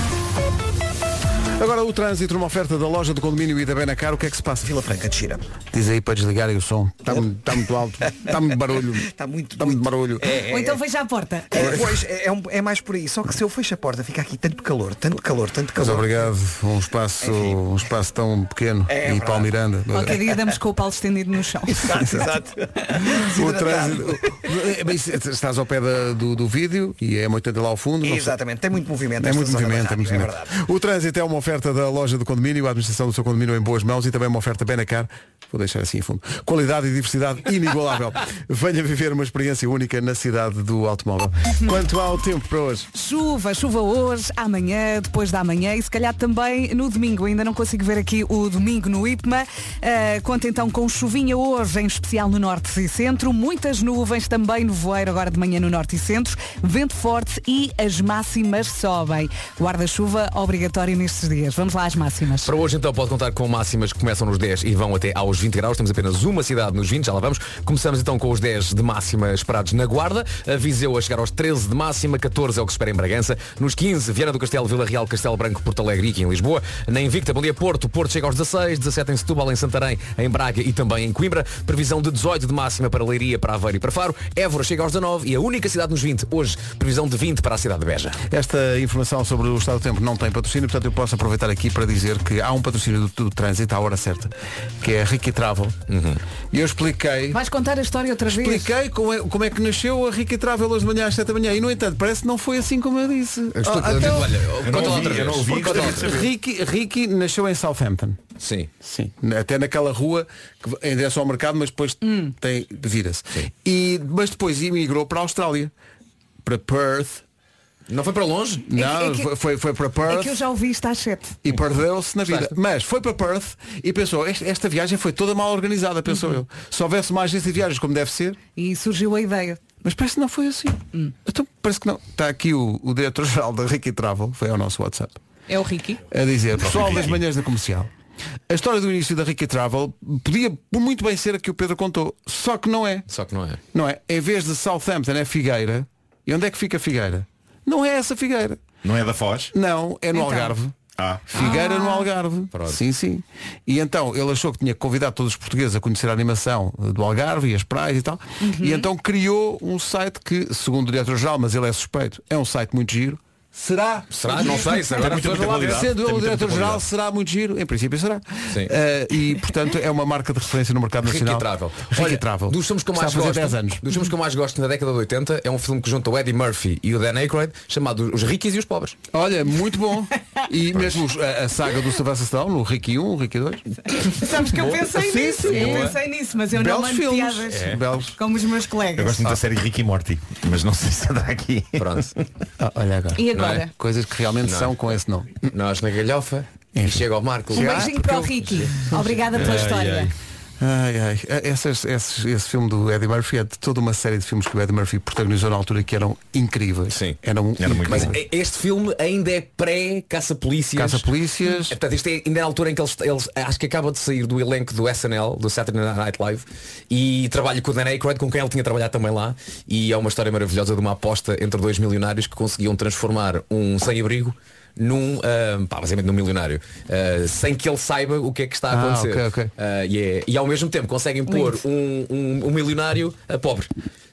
Agora o trânsito, uma oferta da loja do condomínio e da Benacar, o que é que se passa? Vila Franca de Xira. Diz aí para desligarem o som. Está mu- está muito alto. Está muito barulho. Está Tá muito, está Tá muito barulho. Ou então fecha a porta. É, pois, é, é um- é mais por aí. Só que se eu fecho a porta, fica aqui tanto calor, tanto calor, tanto Mas calor. obrigado, um espaço, um espaço tão pequeno É e verdade. Paulo Miranda. Qualquer dia damos com o pau estendido no chão. Exato, exato. O trânsito. É, bem, Estás ao pé da- do, do vídeo e é 80 lá ao fundo. não sei- Exatamente, tem muito movimento. É esta muito zona da movimento, é rádio, muito é movimento. verdade. O trânsito é uma oferta da loja do condomínio, a administração do seu condomínio em boas mãos e também uma oferta Benacar. Vou deixar assim em fundo. Qualidade e diversidade inigualável. Venha viver uma experiência única na cidade do automóvel. Quanto ao tempo para hoje? Chuva, chuva hoje, amanhã, depois da manhã e se calhar também no domingo. Ainda não consigo ver aqui o domingo no IPMA. Ah, conta então com chuvinha hoje, em especial no norte e centro. Muitas nuvens também no voeiro agora de manhã no norte e centro. Vento forte e as máximas sobem. Guarda-chuva obrigatório nestes dias. Vamos lá às máximas. Para hoje então pode contar com máximas que começam nos 10 e vão até aos 20 graus. Temos apenas uma cidade nos 20, já lá vamos. Começamos então com os 10 de máxima esperados na Guarda. A Viseu a chegar aos 13 de máxima, 14 é o que se espera em Bragança. Nos 15, Viana do Castelo, Vila Real, Castelo Branco, Porto Alegre e aqui em Lisboa. Na Invicta, bom dia Porto. Porto chega aos 16, 17 em Setúbal, em Santarém, em Braga e também em Coimbra. Previsão de 18 de máxima para Leiria, para Aveiro e para Faro. Évora chega aos 19 e a única cidade nos 20. Hoje, previsão de 20 para a cidade de Beja. Esta informação sobre o estado do tempo não tem patrocínio, portanto eu posso aproveitar aqui para dizer que há um patrocínio do, do trânsito à hora certa, que é a Ricky Travel. E eu expliquei Vais contar a história outra vez? Expliquei como é, como é que nasceu a Rica Travel hoje de manhã às 7 da manhã e no entanto parece que não foi assim como eu disse. Explica- então- Olha, não ouvi, conta lá outra eu não vez. ouvi, Conta lá gostaria outra de vez. Ricky, Ricky nasceu em Southampton. Sim. Sim. Até naquela rua que em direção ao mercado, mas depois Hum. tem, vira-se. E, mas depois emigrou para a Austrália, para Perth. Não foi para longe? Não, É que- é que- foi, foi para É Perth. que eu já ouvi isto às 7. E perdeu-se na vida. Mas foi para Perth e pensou, "Este- esta viagem foi toda mal organizada, pensou Uhum. eu. Se houvesse uma agência de viagens como deve ser, E surgiu a ideia. mas parece que não foi assim. Então parece que não. Está aqui o, o diretor-geral da Ricky Travel, foi ao nosso WhatsApp, É o Ricky. a dizer, pessoal é." das manhãs da comercial, a história do início da Ricky Travel podia muito bem ser a que o Pedro contou, só que não é. Só que não é. Não é? Em vez de Southampton é Figueira. E onde é que fica Figueira? Não é essa Figueira. Não é da Foz? Não, é no Então. Algarve. Ah. Figueira no Algarve. Pronto. Sim, sim. E então ele achou que tinha que convidar todos os portugueses a conhecer a animação eh, do Algarve e as praias e tal. Uhum. E então criou um site que, segundo o diretor-geral, mas ele é suspeito, é um site muito giro. Será? Será? Não sei, será? Agora Tem muita as pessoas lá qualidade. Sendo Tem ele o muita diretor-geral, qualidade. será muito giro? Em princípio será. Sim. Eh, e, portanto, é uma marca de referência no mercado Ricky nacional. Travel. Ricky Olha, Travel. Dos filmes que eu Está mais a fazer gosto, 10 anos. dos filmes que eu mais gosto na década de 80 é um filme que junta o Eddie Murphy e o Dan Aykroyd, chamado Os Ricos e os Pobres. Olha, muito bom. E mesmo os- a, a saga do Sylvester Stallone, o Ricky 1, o Ricky 2. Sabes que eu Boa. pensei Sim, nisso, sim. eu Boa. pensei nisso, mas eu Belos não mando filmes. piadas É. Belos. como os meus Eu colegas. gosto muito Ah. da série Rick e Morty, mas não sei se andará aqui. Pronto. Ah, olha agora. E agora? Não é? Coisas que realmente Não é? são com esse nome. Nós na galhofa e chega ao Marco. Um beijinho para o Ricky. Obrigada pela Ai, história. Ai, ai. É, Essas- esses- esse filme do Eddie Murphy é de toda uma série de filmes que o Eddie Murphy protagonizou na altura que eram incríveis. Sim. Eram Mas é, incríveis. este filme ainda é pré-caça-polícias. Caça-polícias. É, Portanto, isto é ainda é a altura em que eles, eles acho que acaba de sair do elenco do SNL, do Saturday Night Live, e trabalha com o Dan Aykroyd, com quem ele tinha trabalhado também lá, e é uma história maravilhosa de uma aposta entre dois milionários que conseguiam transformar um sem-abrigo num, ah, pá, basicamente num milionário, ah, sem que ele saiba o que é que está a Ah, acontecer. ok, ok. Ah, e, é- e ao mesmo tempo conseguem pôr um, um- um milionário a pobre.